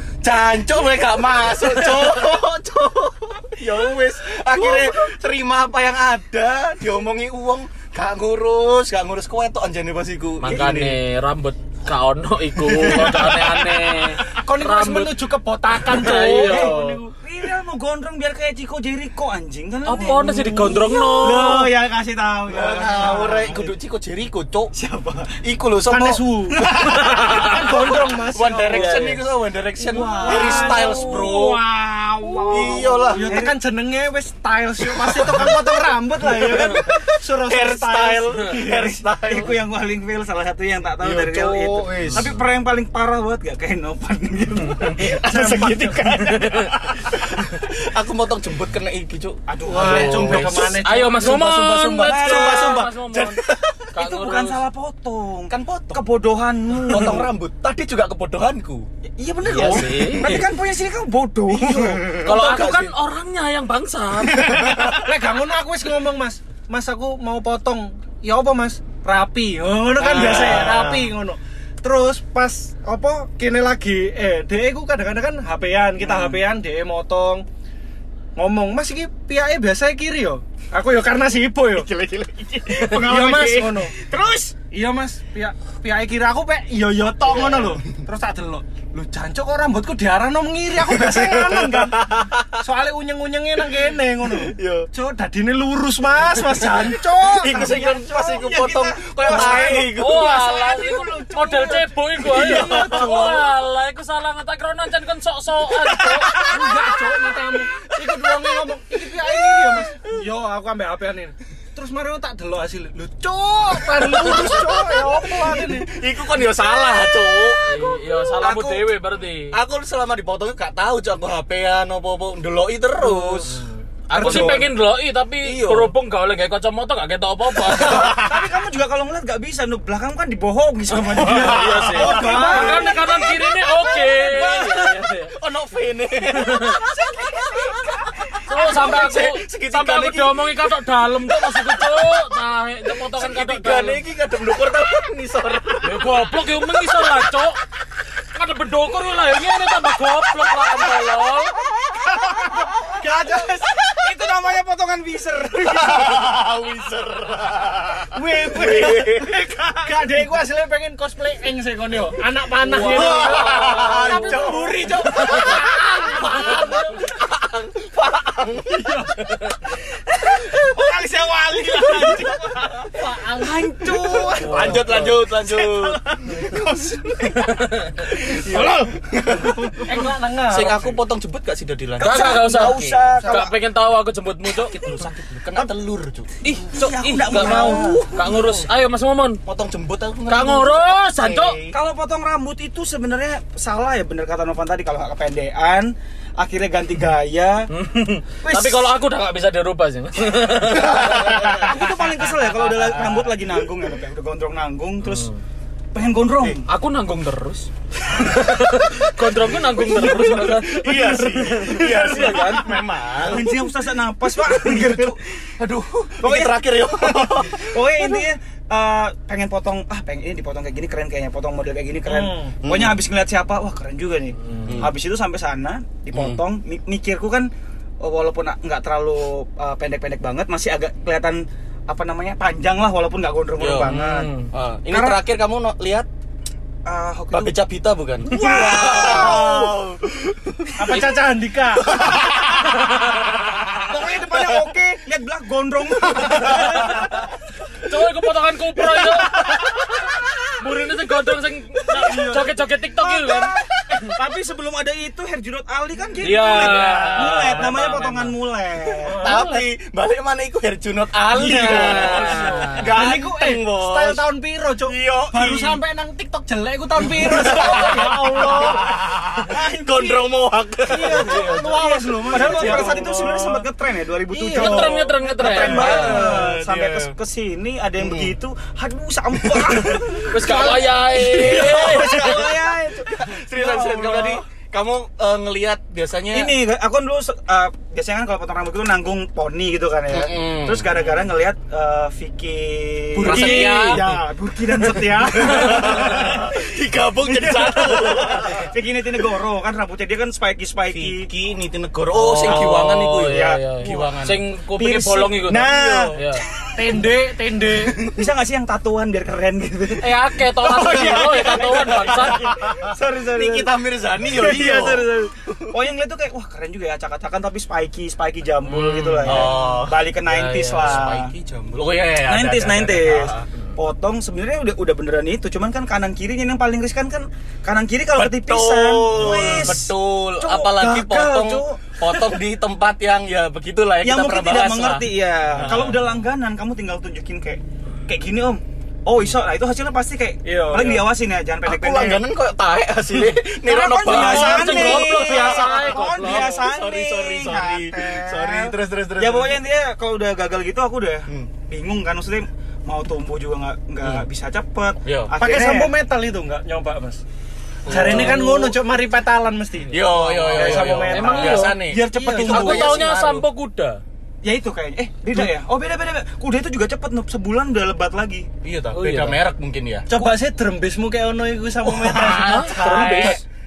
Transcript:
Jancuk gue gak masuk, cok, cok. Ya wis, akhirnya terima apa yang ada, diomongi uang, gak ngurus, gak ngurus kowe tok anjane pas iku. Makane rambut gak ono iku, kok aneh-aneh. Kon iku wis Rambut- Eh. menuju kebotakan, Cuk. Iya. Ini mau lu gondrong biar kayak Chico Jericho anjing kan Apa ono sih digondrongno? Lo ya kasih tahu ya. kasih Nah, tahu. rek kudu Ciko Jericho, cuk. siapa? Iku lho sapa? Ah, Panesu. kan gondrong mas One Direction Iya, iya. iku sapa? One Direction. Harry Styles, Bro. wow, Ya, Iya lah. Yo tekan jenenge wis styles yo masih tukang potong rambut lah ya kan. Suruh Hairstyle, hairstyle. Iku yang paling fail salah satu yang tak tahu Iya, dari Leo cowok, itu. wis. Tapi pernah yang paling parah buat gak kayak Novan gitu. Ada segitiga. Aku motong jembut kena iki, cuk. Aduh, Wah, aduh. coba kemana? Ayo Mas Momon. Sumpah, sumpah, sumpah. let's go, Sumpah, sumpah. Mas Momon. Gak itu bukan ngurus. salah potong. Kan potong. kebodohanmu. Potong rambut. Tadi juga kebodohanku. Iya bener Iya dong. sih. Iya, Berarti kan punya sini kamu bodoh. Kalau Potong aku gak kan sih? orangnya yang bangsat. Lek gak ngono aku wis ngomong mas. Mas aku mau potong. Ya apa mas? Rapi. Oh, Ngono kan biasa ya rapi ngono. Terus pas apa kene lagi eh DE ku kadang-kadang kan HP-an, kita HP-an DE motong. Ngomong, "Mas iki piyake biasa kiri yo." Aku yo karena sibuk yo. Iya mas, ngono. Terus? Iya mas, pihak pihak kiri aku pek iya iya tok ngono lho. Terus tak delok. Lho jancuk kok rambutku diarahno ngiri aku biasa kanan kan. Soale unyeng-unyenge nang kene ngono. Iya. Cuk, dadine lurus mas, mas jancuk. Iku sing pas iku iya, potong kita- koyo ae Iya, iku. Oh, Walah, iku model cebok iku ayo. Walah, iku salah ngetak krono jan kon sok-sokan. Cuk. Enggak, cowok matamu. Iku doangnya ngomong, iki pihak kiri ya mas. Yo, aku ambek HP-an ini. Terus mari tak delok hasil. Lho cuk, padahal lurus cuk. Ya opo ini? Iku kan yo salah, cuk. Iya, salahmu Aku- dhewe berarti. Aku selama dipotongnya gak tahu cuk aku HP-an opo-opo ndeloki terus. Hmm. Aku sih ndelok. pengen ndeloki tapi Iya. berhubung gak oleh gak kacamata gak ketok apa-apa. Tapi kamu juga kalau ngeliat gak bisa, Nuh. belakang kan dibohongi sama dia. Iya sih. Karena kanan kiri ini oke. Ono vene. Oh, sampai aku Segitiga sampai aku ini. diomongi katok dalam tuh maksudku cuk. Nah, itu potongan katok Segitiga dalam. iki kadang ndukur tangan nisor. Ya goblok ya mengi salah cuk. Kan ada bedokor ya lah, ya ngene tambah goblok lah tolong. itu namanya potongan viser. Wiser. Gak ada iku hasilnya pengen cosplay eng sih kon yo. Anak panah gitu. Tapi buri cuk. Orang saya wali. Lanjut lanjut lanjut. Eng lah tengah. Sing aku potong jebut gak sih dari lanjut. Gak usah, gak usah. Gak usah. Gak pengen tahu aku jemputmu cuk. Lu sakit lu kena telur cuk. Ih, cuk, Iya, aku ih, nggak gak mau. mau. Gak ngurus. Ayo Mas Momon. Potong jembut aku Gak ngurus, cuk. Kalau potong rambut itu sebenarnya salah ya bener kata Novan tadi kalau nggak kependean akhirnya ganti gaya. Wis. Tapi kalau aku udah gak bisa dirubah sih. aku tuh paling kesel ya kalau udah la- rambut lagi nanggung ya, kayak udah gondrong nanggung terus Hmm. pengen gondrong. Aku nanggung terus. Kontrolku nanggung terus. Mas. Iya sih. Iya sih kan memang. Anjing aku sesak napas, Pak. Gitu. Aduh, ini Pokoknya- terakhir yo. Pokoknya intinya eh, pengen potong ah pengen ini dipotong kayak gini keren kayaknya potong model kayak gini keren. Pokoknya habis ngeliat siapa wah keren juga nih. Habis itu sampai sana dipotong mi- mikirku kan oh, walaupun a- nggak terlalu eh, pendek-pendek banget masih agak kelihatan apa namanya panjang lah walaupun nggak gondrong-gondrong Yo. banget. Hmm. Ah, ini Karena- terakhir kamu no- lihat Ah, hoki itu- Babe Cabita bukan? Wow. Apa Caca Handika? Pokoknya depannya oke, lihat belah gondrong. Cuk, aku potongan kupro itu. Burine sing godong sing joget-joget TikTok itu kan. Tapi sebelum ada itu Herjunot Ali kan jadi Iya. mulet. Mulet, namanya Memang, potongan mulet. Tapi balik mana iku Herjunot Ali. Iya. Gak Dan iku iku eh bos. style tahun piro, Cuk. Iya. Baru sampai nang TikTok jelek iku tahun piro. Cuk. ya Allah. gondrong mohak. Iya, Cuk. Aku awas lho, Mas. Padahal Ya Iya, pada saat itu Allah. sebenarnya sempat ngetren ya 2007. Iya. Ngetren ngetren ngetren. Ngetren banget. Iya. Sampai Iya. ke ke sini ada yang begitu, aduh sampah. Iya, Wis gak wayahe. Iya, Ya Seriusan seriusan kamu tadi kamu eh, ngelihat biasanya Ini aku kan dulu se- uh, biasanya kan kalau potong rambut itu nanggung poni gitu kan ya. Mm-mm. Terus gara-gara ngelihat eh, Vicky Burki. Prasetya. ya Burki dan Setia. digabung Iya. jadi satu Vicky Nitinegoro kan rambutnya dia kan spiky spiky. Vicky Nitinegoro oh sing giwangan iku ya iya, ya. iya. Giwangan. Sing kupingnya Piercing. bolong iku. Nah. Iya. tende tende Bisa nggak sih yang tatuan biar keren gitu? Eh akeh to Oh, mas Oh, Giro ya tatoan bangsa. sorry sorry. sorry. Nikita Mirzani yo Iya, iya sorry, sorry. Oh yang ngeliat tuh kayak wah keren juga ya acak-acakan tapi spiky spiky jambul gitu lah ya. Oh. Balik ke 90s iya. lah. Spiky jambul oh iya iya ada, 90s ada, Ah. ada, 90s. ada. Potong sebenarnya udah udah beneran itu, cuman kan kanan kirinya yang paling riskan kan kanan kiri kalau ketipisan. betul Wes. betul Cuk, apalagi gagal, potong Cuk. potong di tempat yang ya begitulah Yang ya kita mungkin pernah tidak bahas lah. mengerti ya. Nah. Kalau udah langganan kamu tinggal tunjukin kayak kayak gini, Om. Oh, iso. Nah, itu hasilnya pasti kayak Iya, paling iya. diawasin ya, jangan Aku pendek-pendek. langganan kok tae hasilnya Nirono Kan biasaan Ceng, nih. goblok, biasaan, Kan goblok. biasaan Sorry, nih. sorry, sorry. Gatel. Sorry, terus, terus, terus, Eh. Ya terus. pokoknya intinya kalau udah gagal gitu aku udah Hmm. bingung kan maksudnya mau tumbuh juga nggak nggak bisa cepet. Iya. Hmm. pakai Akhirnya- sampo metal itu nggak nyoba mas hari ini kan ngono cok mari petalan mesti Yo yo yo. Kayak yo, sampo yo. metal. Emang biasa nih. Biar cepet Iya, tumbuh. Aku Iya, taunya sih, sampo kuda. Ya itu kayaknya. Eh, beda ya? Oh, beda beda. beda. Kuda itu juga cepet Nup. sebulan udah lebat lagi. Iya Oh, tak, iya, beda tak. merek mungkin ya. coba sih drembesmu kayak ono iku sampo metal Terus.